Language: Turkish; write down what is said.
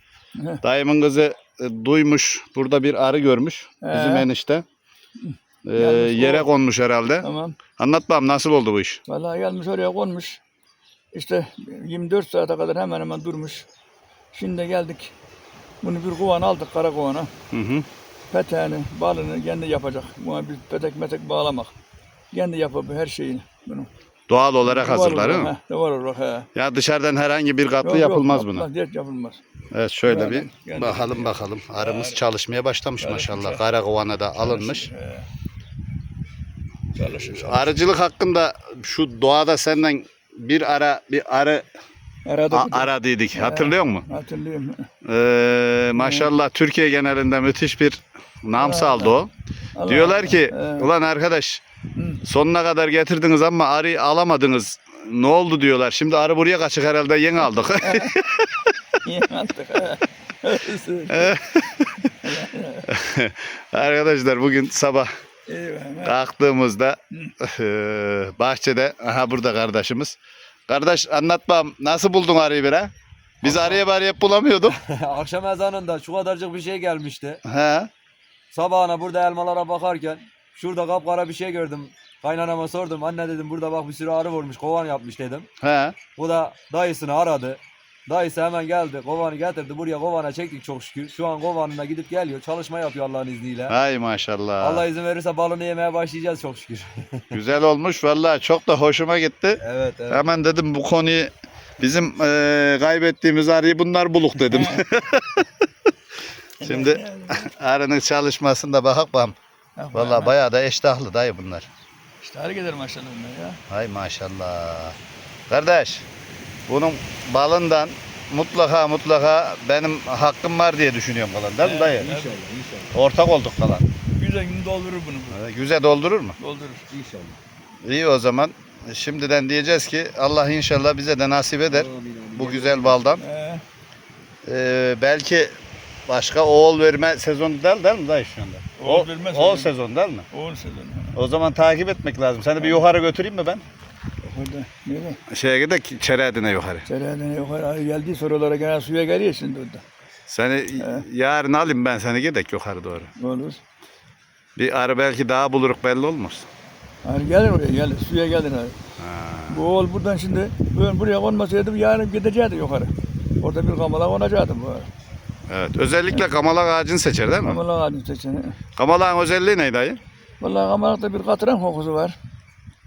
He. dayımın kızı e, duymuş. Burada bir arı görmüş. Bizim He. enişte. Ee, Yalnız yere o- konmuş herhalde. Tamam. Anlat bakalım nasıl oldu bu iş? Vallahi gelmiş oraya konmuş. İşte 24 saate kadar hemen hemen durmuş. Şimdi de geldik. Bunu bir kovan aldık kara kovana. Hı hı. Peteğini, balını kendi yapacak. Buna bir petek metek bağlamak. Kendi yapabilir her şeyini. Bunu. Doğal olarak Duvar hazırlar değil mi? he, Duvar olarak he. Ya dışarıdan herhangi bir katlı Yok, yapılmaz yok, buna. yapılmaz, Hiç yapılmaz. Evet şöyle Yani, bir yani- bakalım bakalım. Arımız çalışmaya başlamış maşallah. he. Kara kovana da alınmış. He. Çalışır. Arıcılık hakkında şu doğada senden bir ara bir arı Arada a- aradıydık. Hatırlıyor musun? Hatırlıyorum. Ee, maşallah Türkiye genelinde müthiş bir nam saldı o. Allah Diyorlar Allah. ki He. ulan arkadaş. Sonuna kadar getirdiniz ama arıyı alamadınız. Ne oldu diyorlar. Şimdi arı buraya kaçık herhalde yeni aldık. Arkadaşlar bugün sabah Eyvallah. kalktığımızda bahçede aha burada kardeşimiz. Kardeş anlat bakalım nasıl buldun arıyı bir ha? Biz arıya bari hep bulamıyorduk. Akşam ezanında şu kadarcık bir şey gelmişti. He. Sabahına burada elmalara bakarken şurada kapkara bir şey gördüm. Kaynanama sordum. Anne dedim burada bak bir sürü arı vurmuş. Kovan yapmış dedim. He. Bu da dayısını aradı. Dayısı hemen geldi. Kovanı getirdi. Buraya kovana çektik çok şükür. Şu an kovanına gidip geliyor. Çalışma yapıyor Allah'ın izniyle. Hay maşallah. Allah izin verirse balını yemeye başlayacağız çok şükür. Güzel olmuş vallahi çok da hoşuma gitti. evet evet. Hemen dedim bu konuyu bizim eee, kaybettiğimiz arıyı bunlar buluk dedim. Şimdi arının çalışmasında bakak bakalım. Bak Vallahi bayağı. bayağı da eştahlı dayı bunlar. İşte hareket eder maşallah bunlar ya. Hay maşallah. Kardeş bunun balından mutlaka mutlaka benim hakkım var diye düşünüyorum kalan değil mi dayı? İnşallah inşallah. Ortak olduk kalan. Güzel gün doldurur bunu. bu. Güzel doldurur mu? Doldurur. İnşallah. İyi o zaman. Şimdiden diyeceğiz ki Allah inşallah bize de nasip eder bu güzel baldan. Ee, Ee, belki başka oğul verme sezonu değil, değil mi dayı şu anda? O- Oğul sezonu. sezonu değil mi? oğul sezonu. O zaman takip etmek lazım. Seni bir yukarı götüreyim mi ben? Orada nereye? Şeye gidek çeredine yukarı. Çereden yukarı geldiği sorulara gene suya geliyor şimdi orada. Seni yarın alayım ben seni gidek yukarı doğru. Olur. Bir arı belki daha buluruk belli olmaz. Hani gelir oraya gelir. Suya gelir abi. Bu oğul buradan şimdi böyle buraya konmasaydı yarın gidecekti yukarı. Orada bir kamala konacaktı bu. Evet. Özellikle kamalak ağacını seçer değil mi? Kamala ağacın seçeni. Kamalağın özelliği neydi dayı? Vallahi kamalakta bir katran kokusu var.